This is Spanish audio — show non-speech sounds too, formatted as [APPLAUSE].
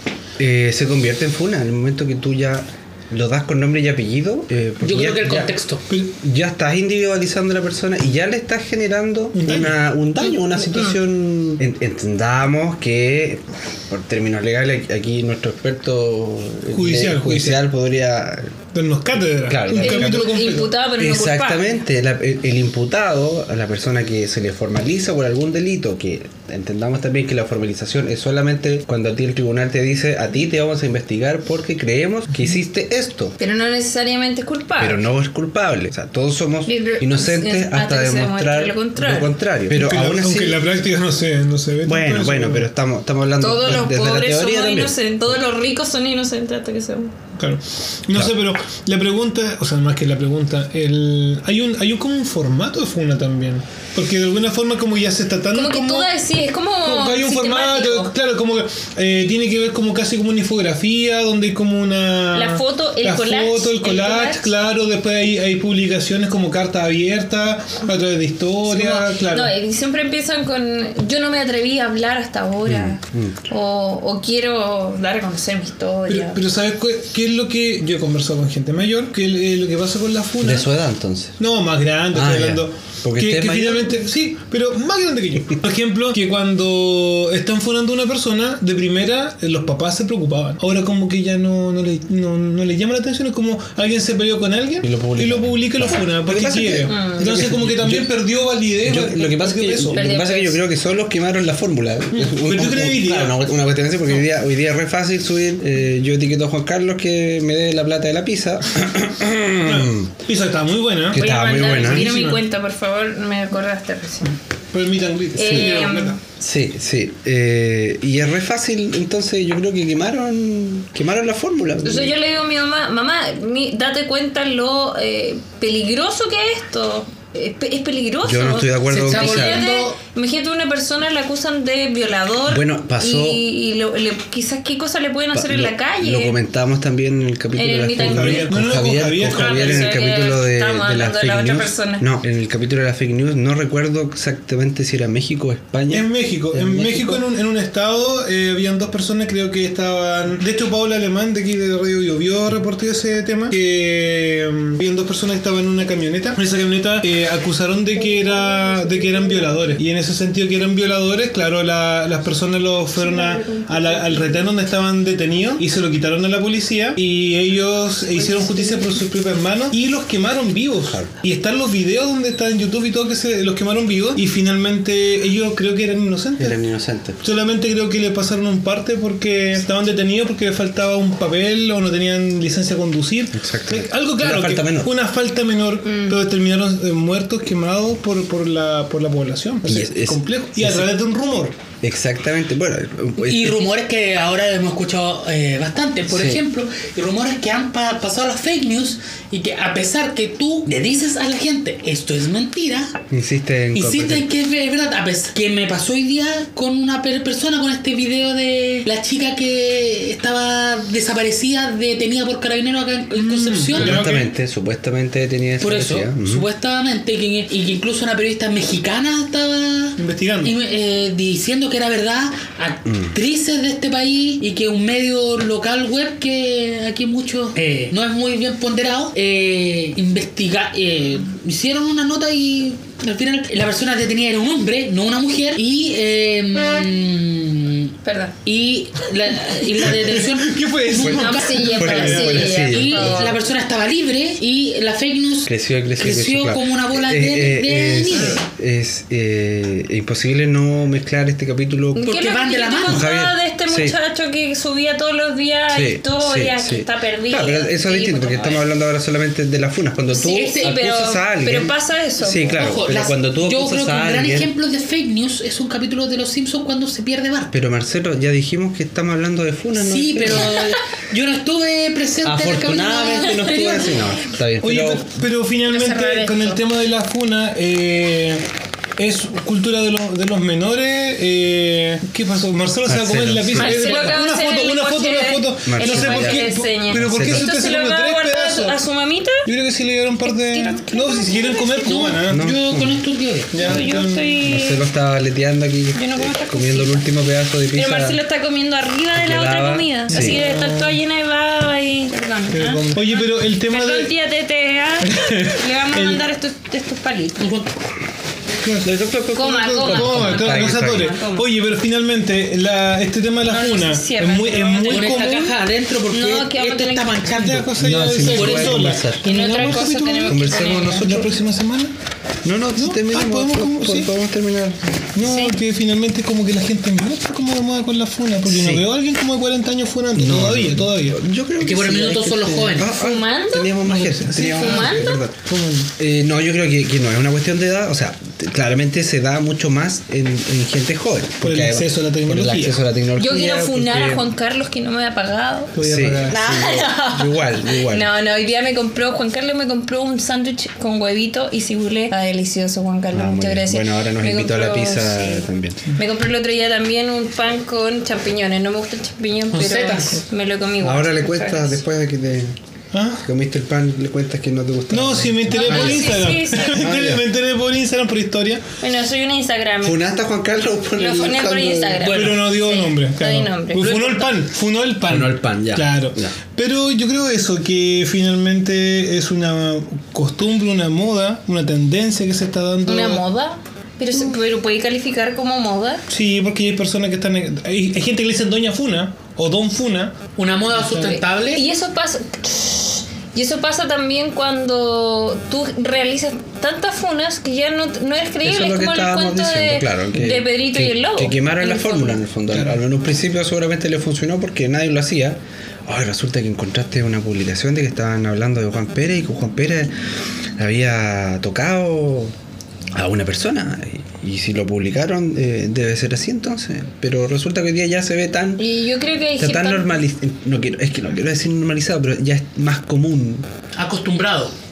eh, se convierte en funa. En el momento que tú ya lo das con nombre y apellido, eh, porque Yo creo ya- que el ya- contexto. Ya estás individualizando a la persona y ya le estás generando una- un daño, una situación. En- entendamos que, por términos legales, aquí nuestro experto eh, Judicial, judicial podría Darnos cátedra. Claro, un darnos capítulo cátedra. completo. Imputado, pero no culpable. Exactamente, la- el, el imputado, a la persona que se le formaliza por algún delito, que entendamos también que la formalización es solamente cuando a ti el tribunal te dice, a ti te vamos a investigar porque creemos que hiciste esto, Pero no necesariamente es culpable. pero no es culpable. O sea, todos somos Pero- inocentes es- hasta, hasta que se demostrar demuestre lo lo contrario. contrario. Pero Aunque la- aún aunque así... en la práctica no se, no se ve. tanto Bueno, eso, bueno, pero estamos, estamos hablando Todos de- los desde la pobres teoría somos también. inocentes, todos los ricos son inocentes hasta que se Claro. No sé, pero la pregunta, o sea, más que la pregunta, el, hay un hay un, como un formato de funa también. Porque de alguna forma como ya se está tan... Como que tú decís, es como. como que hay un sistemático. formato, claro, como que eh, tiene que ver como casi como una infografía, donde hay como una... La foto, el la collage, foto, el el collage, collage. claro, después hay, hay publicaciones como carta abierta, a través de historia, Como- claro. No, eh, y siempre empiezan con yo no me atreví a hablar hasta ahora. Mm, O, o quiero dar a conocer mi pero, historia. pero ¿sabes qué, qué es lo que yo he conversado con gente mayor? Que eh, lo que pasa con la funa... De su edad entonces. No, más grande, Ah, estoy ya. hablando. Porque que usted es que mayor. finalmente, sí, pero más grande que yo. [LAUGHS] Por ejemplo, que cuando están funando a una persona, de primera eh, los papás se preocupaban. Ahora como que ya no, no, le, no, no le llama la atención, es como alguien se peleó con alguien Y lo publica. y lo, publica y lo funa, porque pasa es quiere. que- Entonces como que también perdió validez. Yo- lo que pasa es que, eso. lo que, Perdió pasa es que yo peso. creo que son los quemaron la fórmula. Un- un- credibilidad. claro, una, una cuestión así, porque hoy, día, hoy día es re fácil subir. eh, yo etiqueto a Juan Carlos que me dé la plata de la [COUGHS] pizza. Claro, Esa estaba muy buena, Que Voy a estaba muy mandar, buena. mira mi Buenísima. cuenta, por favor, me acordaste recién. pero el meet and greet, sí, Eh, era plata. sí, sí. eh, y es re fácil, entonces yo creo que quemaron quemaron la fórmula. Entonces yo le digo a mi mamá, mamá, mi- date cuenta lo eh, peligroso que es esto. Es, pe- es peligroso. Yo no estoy de acuerdo Se con está que sea. Imagínate volviendo Imagínate una persona la acusan de violador. Bueno, pasó- Y, y lo- le- quizás qué cosas le pueden hacer en lo- la calle. Lo comentábamos también en el capítulo En el de las Meet and fake Greet. news. No, Con no, con Javier, Javier. con Javier en el Ah, pensé que capítulo de, estábamos de las hablando de la fake otra news. persona. No, en el capítulo de las fake news no recuerdo exactamente si era México o España. En México, en, México, en, un, en un estado, eh, habían dos personas, creo que estaban. De hecho, Paola Alemán de aquí de Radio Llovió reportó ese tema. Que mm, habían dos personas que estaban en una camioneta. En esa camioneta eh, acusaron de que era de que eran violadores. Y en ese sentido que eran violadores, claro, la- las personas los fueron a- a la- al retén donde estaban detenidos y se lo quitaron a la policía. Y ellos hicieron justicia por sus propias manos y los quemaron vivos. Y están los videos donde están en YouTube y todo que se los quemaron vivos. Y finalmente ellos creo que eran inocentes. Eran inocentes. Solamente creo que le pasaron un parte porque estaban detenidos porque le faltaba un papel o no tenían licencia a conducir. Exacto. Eh, Algo claro. Una que- falta menor. Una falta menor. Mm. Pero terminaron eh, muertos, quemados por, por, la, por la población. O Y sea, es- es- complejo. Y es- a través de un rumor. Exactamente. Bueno, pues, Y rumores que ahora hemos escuchado eh, bastante, por Sí. ejemplo, y rumores que han pa- pasado a las fake news y que a pesar que tú le dices a la gente esto es mentira, insiste en insisten competir. que es ver- es verdad. A pesar que me pasó hoy día con una per- persona con este video de la chica que estaba desaparecida, detenida por carabineros acá en en Concepción. Supuestamente, supuestamente tenía esa Por eso, capacidad. Ujú. supuestamente, y que, y que incluso una periodista mexicana estaba Investigando. y, eh, diciendo que era verdad, actrices de este país y que un medio local web que aquí mucho eh, no es muy bien ponderado, eh, investiga, eh, hicieron una nota y al final la persona detenida era un hombre, no una mujer, y... eh, mm, Perdón. y la, y la detención [LAUGHS] ¿Qué fue eso? Muy No, marcada. sí, ya, Fuera, por- sí, fuera, ya, sí. por Y favor. la persona estaba libre y la fake news Creció, creció, creció claro. como una bola de, Eh, eh, de es, nieve. Es eh, imposible no mezclar este capítulo. ¿Qué porque es lo van que de la te mano. contaba de Javier, este sí. muchacho que subía todos los días Sí, historias sí, que sí. está perdido? Claro, pero eso es distinto, porque estamos hablando ahora solamente de las funas. Cuando tú Sí, sí, acusas pero- a alguien. pero pasa eso. Sí, claro. Ojo, pero las- cuando tú yo creo acusas que a un gran alguien. ejemplo de fake news es un capítulo de Los Simpsons cuando se pierde Bart. Pero Marcelo, ya dijimos que estamos hablando de funas, ¿no? sí, pero yo no estuve presente. en el Afortunadamente no estuve capítulo anterior. así. No, está bien. Oye, pero- pero, pero finalmente cerrar con el esto. tema de la funa, eh, es cultura de, los de los menores. eh, ¿Qué pasó? Marcelo, se va a comer Marcelo, la pizza. sí. Eh, Marcelo acaba de una hacer foto, el una foto, una coche- foto. el no sé por coche qué. de por- seña. pero ¿por qué Marcelo. se usted Entonces se lo comió va a tres guardar a su- pedazos? a su mamita. Yo creo que sí le dieron parte de. No, si quieren comer, coman, ¿eh? No. Yo [LAUGHS] con este- esto quedé. Ya, Yo ya. Marcelo estoy. estaba leteando aquí, Yo no como eh, estas comiendo el último pedazo de pizza. Pero Marcelo está comiendo arriba de Porque la otra lava. comida. Sí. Así debe estar toda llena de baba y. Perdón. Pero ¿ah? con- Oye, pero el tema Perdón, de. tía [LAUGHS] TTA. Le vamos a El- mandar estos, estos palitos. Coma, Coma, coma, coma. claro, no se atore. Coma, coma. Oye, pero finalmente la, este tema de la No, no se funa cierra, es muy, es pero vamos a muy Con esta común. caja adentro porque No, que vamos a esto tener está que- Esta manchando. cosa ya No, si es no se puede sola. conversar. Y en ¿Tengamos otra cosa capítulo? tenemos que Conversemos poner- nosotros. ¿La próxima semana? No, no, si No, terminamos, ah, podemos como- po- sí. podemos terminar. No, que finalmente como que la gente no está como de moda con la funa, porque no Sí. veo a alguien como de 40 años funando, No, todavía, todavía. Yo creo Es que, que por el sí, minuto hay son los gente- jóvenes. ¿Fumando? Teníamos más gente. Sí, teníamos más gente, ¿fumando? verdad. Eh, no, yo creo que, que no es una cuestión de edad. O sea, t- claramente se da mucho más en, en gente joven. Por el porque además- acceso a la por el tecnología. acceso a la tecnología, Yo quiero funar porque- a Juan Carlos que no me ha pagado. Voy a Sí, pagar. sí, yo- [LAUGHS] Igual, [LAUGHS] igual. No, no, hoy día me compró, Juan Carlos me compró un sándwich con huevito y cibulé. Está delicioso, Juan Carlos, Ah, muy muchas bien. gracias. Bueno, ahora nos Me invitó a la compró, pizza sí. también. Me compré el otro día también un pan con champiñones. No me gusta el champiñón, Con pero setas. me lo comí. igual. Ahora le Muchas cuentas, gracias. después de que te ¿Ah? comiste el pan, le cuentas que no te gustó. No, si me enteré Ah, por sí, Instagram. sí, sí. Me enteré- Ah, ya. [LAUGHS] me enteré por Instagram, por historia, Bueno, soy una Instagram. ¿Funaste a Juan Carlos por Lo el funé por saldo de- Instagram. pero no dio Sí, nombre. no claro. di nombre. Pues Lo Funó el importante- pan, funó el pan. Funó el pan, ya. Claro. Ya. Pero yo creo eso, que finalmente es una costumbre, una moda, una tendencia que se está dando. ¿Una moda? Pero, se- pero puede calificar como moda. Sí, porque hay personas que están. Hay, hay gente que le dicen Doña Funa o Don Funa. Una moda sustentable. Y eso pasa. Y eso pasa también cuando tú realizas tantas funas que ya no, no eres Eso creíble. es es lo que como el estábamos cuento diciendo, de, claro. Que, de Pedrito que- y el Lobo. Que quemaron en la el fórmula en fondo. el fondo. Al menos en un principio seguramente le funcionó porque nadie lo hacía. Ay, resulta que encontraste una publicación de que estaban hablando de Juan Pérez y que Juan Pérez había tocado a una persona. Y, y si lo publicaron, eh, debe ser así entonces. Pero resulta que hoy día ya se ve tan. Y yo creo que hay Está gente- tan normalizado, no quiero, es que no quiero decir normalizado, pero ya es más común. Acostumbrado.